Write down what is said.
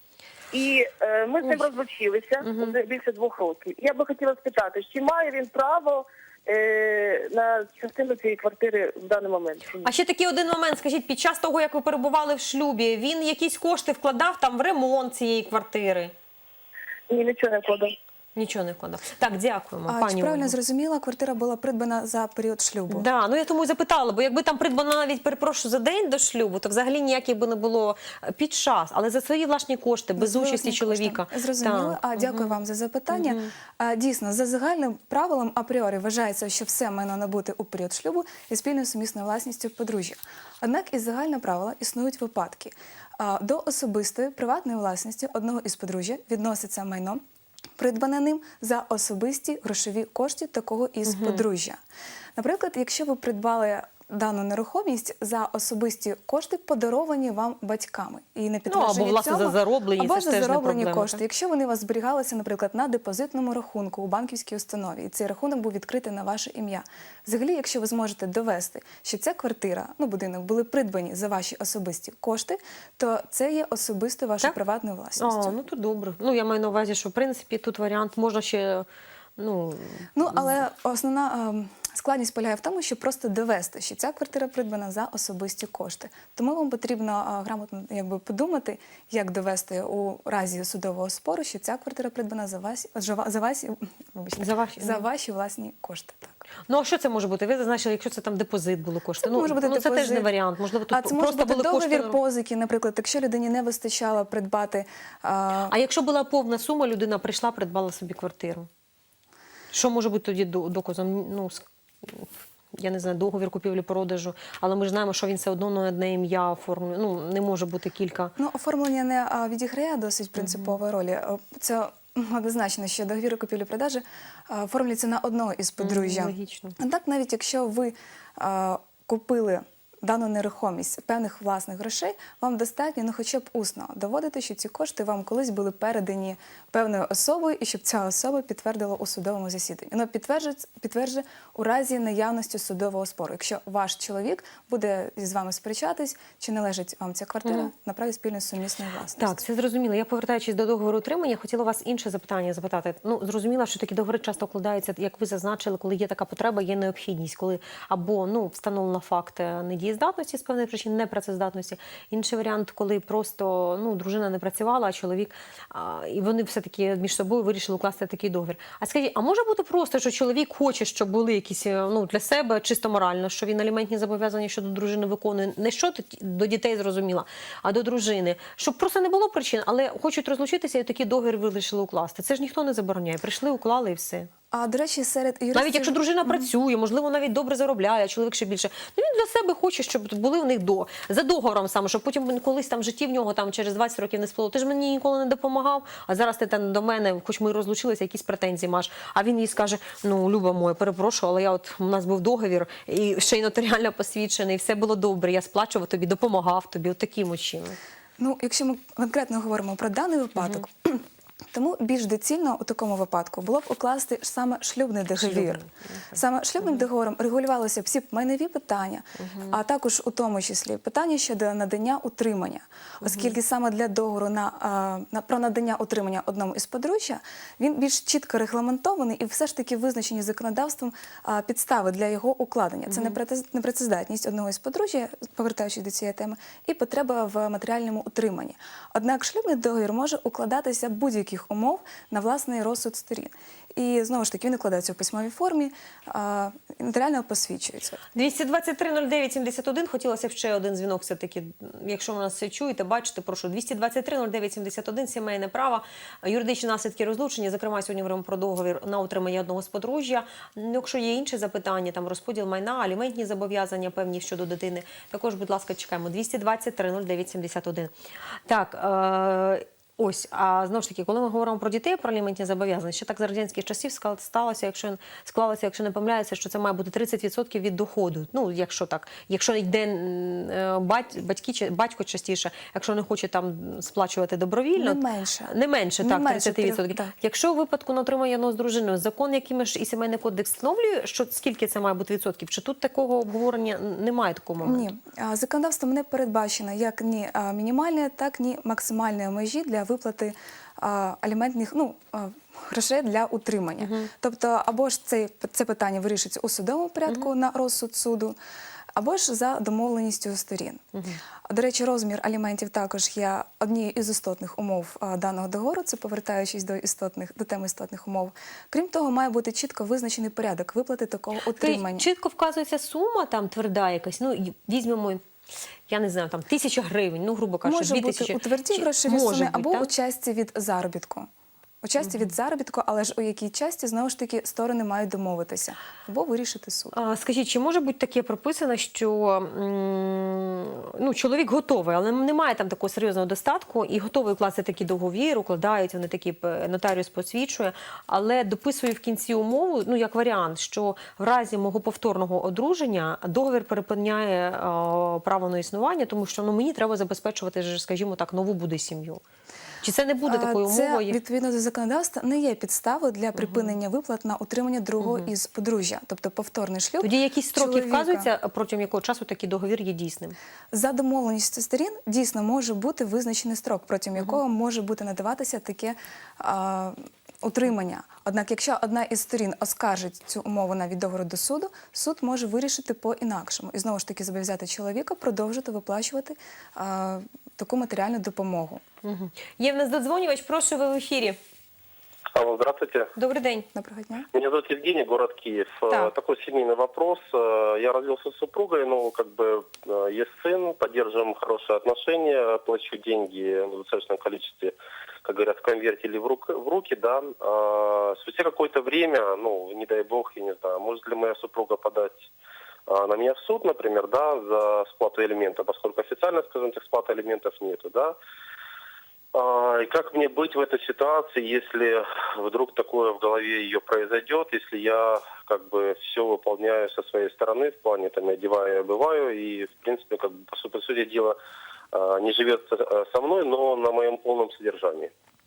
І е, ми з ним розлучилися вже більше двох років. Я би хотіла спитати, чи має він право е, на частину цієї квартири в даний момент? А ще такий один момент. Скажіть, під час того, як ви перебували в шлюбі, він якісь кошти вкладав там в ремонт цієї квартири? Ні, нічого не вкладав. Нічого не вкладав. Так, дякуємо, А, пані чи правильно Ольго. зрозуміла, квартира була придбана за період шлюбу? Да, ну я тому і запитала, бо якби там придбано навіть перепрошую за день до шлюбу, то взагалі ніяких би не було е, під час, але за свої власні кошти, без За участі чоловіка. кошти. Зрозуміло. А дякую вам за запитання. А, дійсно, за загальним правилом апріорі вважається, що все майно набути у період шлюбу і спільною сумісною власністю подружжя. Однак із загального правила існують випадки. До особистої приватної власності одного із подружжя відноситься майно. Придбане ним за особисті грошові кошти такого із подружжя. Наприклад, якщо ви придбали дану нерухомість за особисті кошти, подаровані вам батьками, і на підтвердження Ну, або, власне, цього, за зароблені, або це за теж зароблені проблема, кошти. так? Якщо вони у вас зберігалися, наприклад, на депозитному рахунку у банківській установі, і цей рахунок був відкритий на ваше ім'я. Взагалі, якщо ви зможете довести, що ця квартира, ну будинок були придбані за ваші особисті кошти, то це є особисто вашою приватною власністю. А, ну то добре. Ну я маю на увазі, що в принципі тут варіант можна ще. Ну, Ну, але основна ем, складність полягає в тому, щоб просто довести, що ця квартира придбана за особисті кошти. Тому вам потрібно е, грамотно якби подумати, як довести у разі судового спору, що ця квартира придбана за вас за вас, вибачте, За ваші- за ваші власні кошти. Так. ну а що це може бути? Ви зазначили, якщо це там депозит були кошти. Це ну, може бути ну, це теж не варіант. Можливо, тут а це може бути були договір кошти. позики, наприклад, якщо людині не вистачало придбати. А, А якщо була повна сума, людина прийшла, придбала собі квартиру. Що може бути тоді до- доказом? Ну, я не знаю, договір купівлі-продажу, але ми ж знаємо, що він все одно на одне ім'я оформлює. Ну, не може бути кілька. Ну, оформлення не відіграє досить принципової ролі. Е, Це однозначно, що договір купівлі-продажу оформлюється на одного із подружжя. логічно. Так, навіть якщо ви а, купили дану нерухомість певних власних грошей, вам достатньо, ну хоча б усно доводити, що ці кошти вам колись були передані певною особою, і щоб ця особа підтвердила у судовому засіданні. Ну, підтверджує, підтверджує у разі наявності судового спору. Якщо ваш чоловік буде з вами сперечатись, чи належить вам ця квартира на праві спільної сумісної власності. Так, це зрозуміло. Я повертаючись до договору утримання, хотіла вас інше запитання запитати. Ну, зрозуміло, що такі договори часто укладаються, як ви зазначили, коли є така потреба, є необхідність, коли або ну встановлено факт е, недієздатності з певних причин, непрацездатності. Інший варіант, коли просто ну дружина не працювала, а чоловік, а, і вони все таки між собою вирішили укласти такий договір. А скажіть, а може бути просто, що чоловік хоче, щоб були якісь е, ну для себе чисто морально, що він аліментні зобов'язання щодо дружини виконує не що до дітей зрозуміла, а до дружини, щоб просто не було причин, але хочуть розлучитися і такий договір вирішили укласти. Це ж ніхто не забороняє. Прийшли, уклали і все. А до речі, серед юристів... Навіть якщо дружина працює, можливо, навіть добре заробляє, а чоловік ще більше. Ну він для себе хоче, щоб були в них до за договором саме, щоб потім колись там в житті в нього там через 20 років не сплило. Ти ж мені ніколи не допомагав. А зараз ти там до мене, хоч ми і розлучилися, якісь претензії маєш. А він їй скаже: Ну, Люба моя, перепрошую, але я от у нас був договір, і ще й нотаріально посвідчений, все було добре. Я сплачував тобі, допомагав тобі. От таким чином. Ну, якщо ми конкретно говоримо про даний випадок, тому більш доцільно у такому випадку було б укласти саме шлюбний договір. Саме шлюбним договором регулювалися всі майнові питання, а також у тому числі питання щодо надання утримання, оскільки саме для договору на, на про надання утримання одному із подружжя він більш чітко регламентований і все ж таки визначені законодавством підстави для його укладення. Це непрацез- непрацездатність одного із подружжя, повертаючись до цієї теми, і потреба в матеріальному утриманні. Однак шлюбний договір може укладатися будь-яких умов на власний розсуд сторін. І знову ж таки він укладається у письмовій формі, а, нотаріально посвідчується. 223-09-71. Хотілося б ще один дзвінок все-таки. Якщо ви нас все чуєте, бачите, прошу. 223-09-71, сімейне право, юридичні наслідки розлучення. Зокрема, сьогодні говоримо про договір на утримання одного з подружжя. Ну, Якщо є інші запитання, там розподіл майна, аліментні зобов'язання певні щодо дитини, також, будь ласка, чекаємо. 223-09-71. Так, е- Ось, а знову ж таки, коли ми говоримо про дітей, про аліментні зобов'язання, ще так за радянських часів сталося, якщо склалося, якщо не помиляюся, що це має бути 30% від доходу. Ну, якщо так, якщо йде е, бать, батьки, чи- батько частіше, якщо не хоче там сплачувати добровільно, Не менше. не менше, Не так, менше 30%. трьох, так. Якщо у випадку на отримання з дружиною, закон, яким ж і сімейний кодекс встановлює, що скільки це має бути відсотків, чи тут такого обговорення немає такого моменту? Ні, законодавством не передбачено як ні а, мінімальної, так ні максимальної межі для виплати а, аліментних ну, грошей для утримання. Тобто, або ж це, це питання вирішиться у судовому порядку на розсуд суду, або ж за домовленістю сторін. До речі, розмір аліментів також є однією із істотних умов а, даного договору. Це повертаючись до істотних до теми істотних умов. Крім того, має бути чітко визначений порядок виплати такого Ти утримання. чітко вказується сума там тверда якась. Ну візьмемо, я не знаю, там тисяча гривень, ну грубо кажучи, Може дві бути тисячі. у твердій Чи- грошовій може бути, або так? у часті від заробітку. У часті від заробітку, але ж у якій часті знову ж таки сторони мають домовитися або вирішити суд. А, Скажіть, чи може бути таке прописано, що ну, чоловік готовий, але немає там такого серйозного достатку і готовий укласти такий договір, укладають, вони такі нотаріус посвідчує, але дописує в кінці умову, ну як варіант, що в разі мого повторного одруження договір перепиняє е, право на існування, тому що ну, мені треба забезпечувати, скажімо так, нову буде сім'ю. Чи це не буде такою Це, умовою? відповідно до законодавства не є підставою для припинення виплат на утримання другого із подружжя, тобто повторний шлюб. Тоді якісь строки чоловіка. вказуються, протягом якого часу такий договір є дійсним? За домовленістю сторін дійсно може бути визначений строк, протягом якого може бути надаватися таке а, утримання. Однак, якщо одна із сторін оскаржить цю умову навіть договору до суду, суд може вирішити по-інакшому і знову ж таки зобов'язати чоловіка продовжити виплачувати а, таку матеріальну допомогу. Угу. Є в нас додзвонювач, прошу ви в ефірі. Алло, здравствуйте. Добрий день. Доброго дня. Меня зовут Евгений, город Киев. Э, Так. Такой семейный вопрос. Э, Я родился с супругой, ну, как бы э, есть сын, поддерживаем хорошие отношения, плачу деньги в достаточном количестве, как говорят, в конверте или в, рук- в руки, да. Спустя какое-то время, ну, не дай бог, я не знаю, может ли моя супруга подать на меня в суд, например, да, за сплату элемента, поскольку официально, скажем так, сплаты элементов нету, да. И как мне быть в этой ситуации, если вдруг такое в голове ее произойдет, если я как бы все выполняю со своей стороны, в плане там я одеваю и обываю, и в принципе, как бы, по сути дела, не живет э, со мной, но на моем полном содержании.